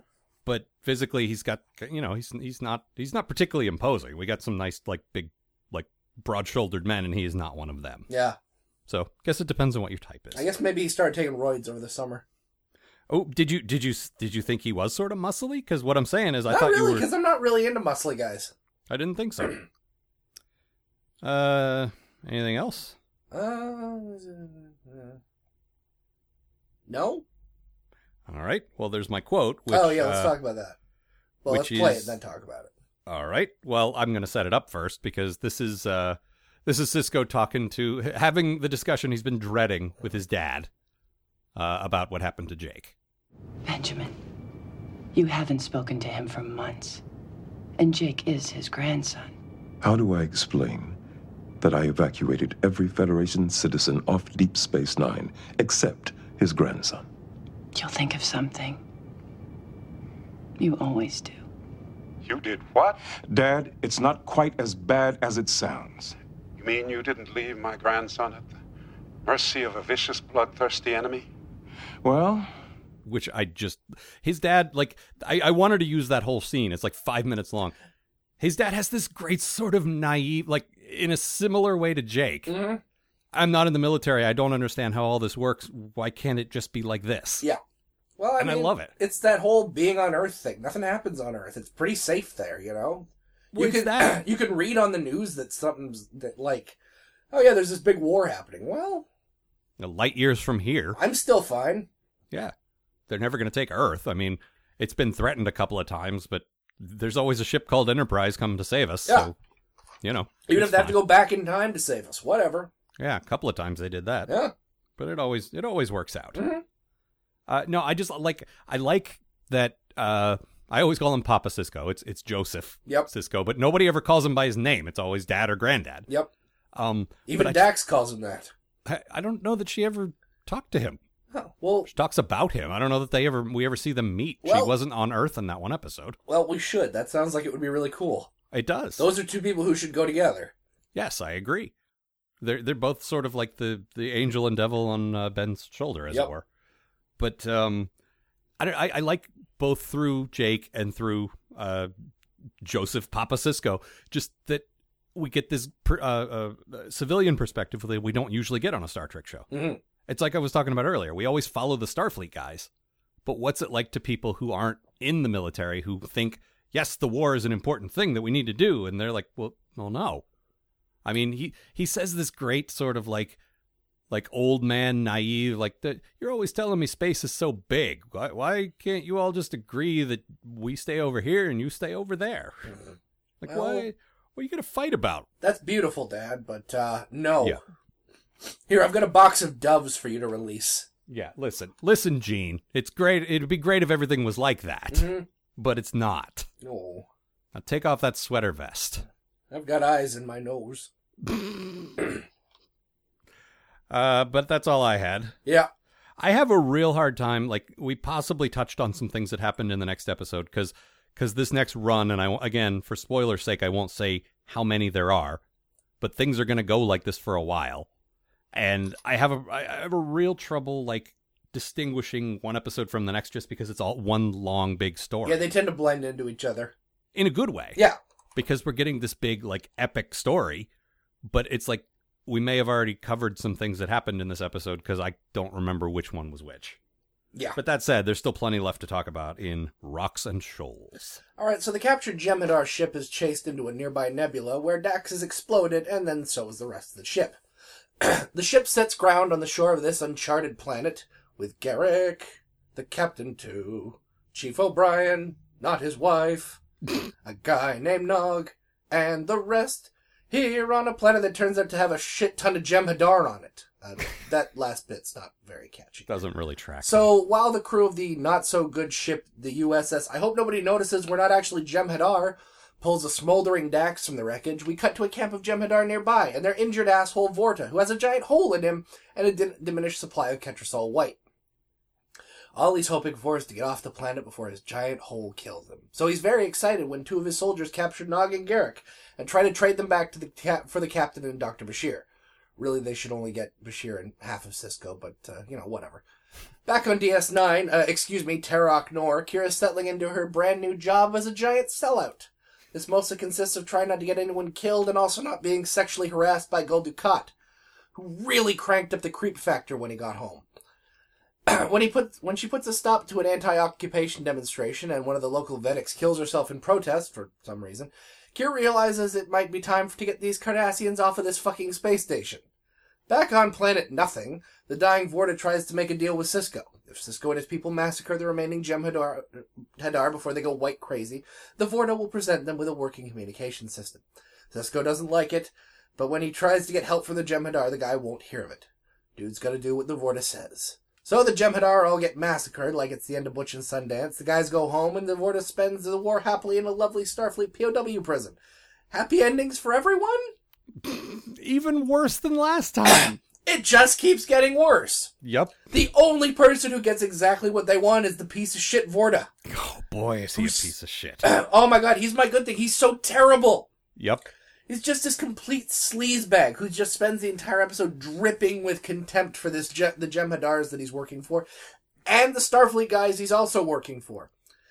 But physically he's got you know, he's he's not he's not particularly imposing. We got some nice like big like broad-shouldered men and he is not one of them. Yeah. So, guess it depends on what your type is. I guess maybe he started taking roids over the summer. Oh, did you did you did you think he was sort of muscly? Because what I'm saying is, I not thought really, you were. because I'm not really into muscly guys. I didn't think so. uh, anything else? Uh, no? All right. Well, there's my quote. Which, oh, yeah, let's uh, talk about that. Well, let's which play it is- and then talk about it. All right. Well, I'm going to set it up first because this is uh, this is Cisco talking to having the discussion he's been dreading with his dad uh, about what happened to Jake. Benjamin, you haven't spoken to him for months. And Jake is his grandson. How do I explain that I evacuated every Federation citizen off Deep Space Nine except his grandson. You'll think of something. You always do. You did what? Dad, it's not quite as bad as it sounds. You mean you didn't leave my grandson at the mercy of a vicious, bloodthirsty enemy? Well, which I just his dad like I, I wanted to use that whole scene. It's like five minutes long. His dad has this great sort of naive, like in a similar way to Jake. Mm-hmm. I'm not in the military. I don't understand how all this works. Why can't it just be like this? Yeah. Well, I And I mean, love it. It's that whole being on Earth thing. Nothing happens on Earth. It's pretty safe there, you know. Well, you it's can that. you can read on the news that something's that like, oh yeah, there's this big war happening. Well, You know, light years from here. I'm still fine. Yeah. They're never going to take Earth. I mean, it's been threatened a couple of times, but there's always a ship called Enterprise coming to save us. Yeah. So, you know. Even it's if they have to fine. go back in time to save us, whatever. Yeah, a couple of times they did that. Yeah. but it always it always works out. Mhm. Uh, no, I just like I like that. Uh, I always call him Papa Cisco. It's it's Joseph Yep. Cisco, but nobody ever calls him by his name. It's always Dad or Granddad. Yep. Um, Even but I- Dax calls him that. I, I don't know that she ever talked to him. Huh. Oh, Well, She talks about him. I don't know that they ever we ever see them meet. she Well- wasn't on Earth in that one episode. well, we should. That sounds like it would be really cool. It does. Those are two people who should go together. yes, I agree. They're they're both sort of like the the angel and devil on uh, Ben's shoulder, as Yep. it were. But um, I don't. I, I like both through Jake and through uh, Joseph Papa Cisco. Just that we get this per, uh, uh, civilian perspective that we don't usually get on a Star Trek show. Mhm. It's like I was talking about earlier. We always follow the Starfleet guys, but what's it like to people who aren't in the military who think, yes, the war is an important thing that we need to do, and they're like, well, well, no. I mean, he he says this great sort of like like old man naive like the, you're always telling me space is so big why, why can't you all just agree that we stay over here and you stay over there like Well- why what are you gonna fight about That's beautiful, Dad, but uh, no. Yeah. Here, I've got a box of doves for you to release. yeah listen listen gene it's great it'd be great if everything was like that Mhm. but it's not No. now take off that sweater vest I've got eyes in my nose. uh, but that's all i had Yeah. I have a real hard time. Like we possibly touched on some things that happened in the next episode because this next run, and I won't- again for spoiler's sake, I won't say how many there are, but things are going to go like this for a while, and I have a I I have a real trouble like distinguishing one episode from the next just because it's all one long big story Yeah, they tend to blend into each other. in a good way Yeah. because we're getting this big like epic story but it's like we may have already covered some things that happened in this episode because i don't remember which one was which Yeah. but that said, there's still plenty left to talk about in Rocks and Shoals. All right, so the captured Jem'Hadar ship is chased into a nearby nebula where Dax is exploded, and then so is the rest of the ship. the ship sets ground on the shore of this uncharted planet with Garrick, the captain, too, Chief O'Brien, not his wife, a guy named Nog, and the rest here on a planet that turns out to have a shit ton of Jem'Hadar on it. Uh, that last bit's not very catchy. Doesn't really track. So while the crew of the not so good ship, the USS, I hope nobody notices we're not actually Jem'Hadar, pulls a smoldering Dax from the wreckage. We cut to a camp of Jem'Hadar nearby, and their injured asshole Vorta, who has a giant hole in him and a din- diminished supply of Ketrasol White. All he's hoping for is to get off the planet before his giant hole kills him. So he's very excited when two of his soldiers capture Nog and Garrick and try to trade them back to the cap- for the captain and Dr. Bashir. Really, they should only get Bashir and half of Cisco, but, uh, you know, whatever. Back on DS9, uh, excuse me, Terok Nor, Kira's settling into her brand new job as a giant sellout. This mostly consists of trying not to get anyone killed and also not being sexually harassed by Gul Dukat, who really cranked up the creep factor when he got home. when he put when she puts a stop to an anti-occupation demonstration and one of the local Vedics kills herself in protest for some reason, Kira realizes it might be time to get these Cardassians off of this fucking space station. Back on planet Nothing, the dying Vorta tries to make a deal with Cisco. If Cisco and his people massacre the remaining Jem'Hadar Hadar before they go white crazy, the Vorta will present them with a working communication system. Cisco doesn't like it, but when he tries to get help from the Jem'Hadar, the guy won't hear of it. Dude's gotta do what the Vorta says. So the Jem'Hadar all get massacred like it's the end of Butch and Sundance. The guys go home, and the Vorta spends the war happily in a lovely Starfleet POW prison. Happy endings for everyone? even worse than last time. It just keeps getting worse. Yep. The only person who gets exactly what they want is the piece of shit Vorta. Oh boy, is he a piece of shit. oh my god, he's my good thing. He's so terrible. yep. He's just this complete sleazebag who just spends the entire episode dripping with contempt for this Je- the Jem'Hadars that he's working for, and the Starfleet guys he's also working for.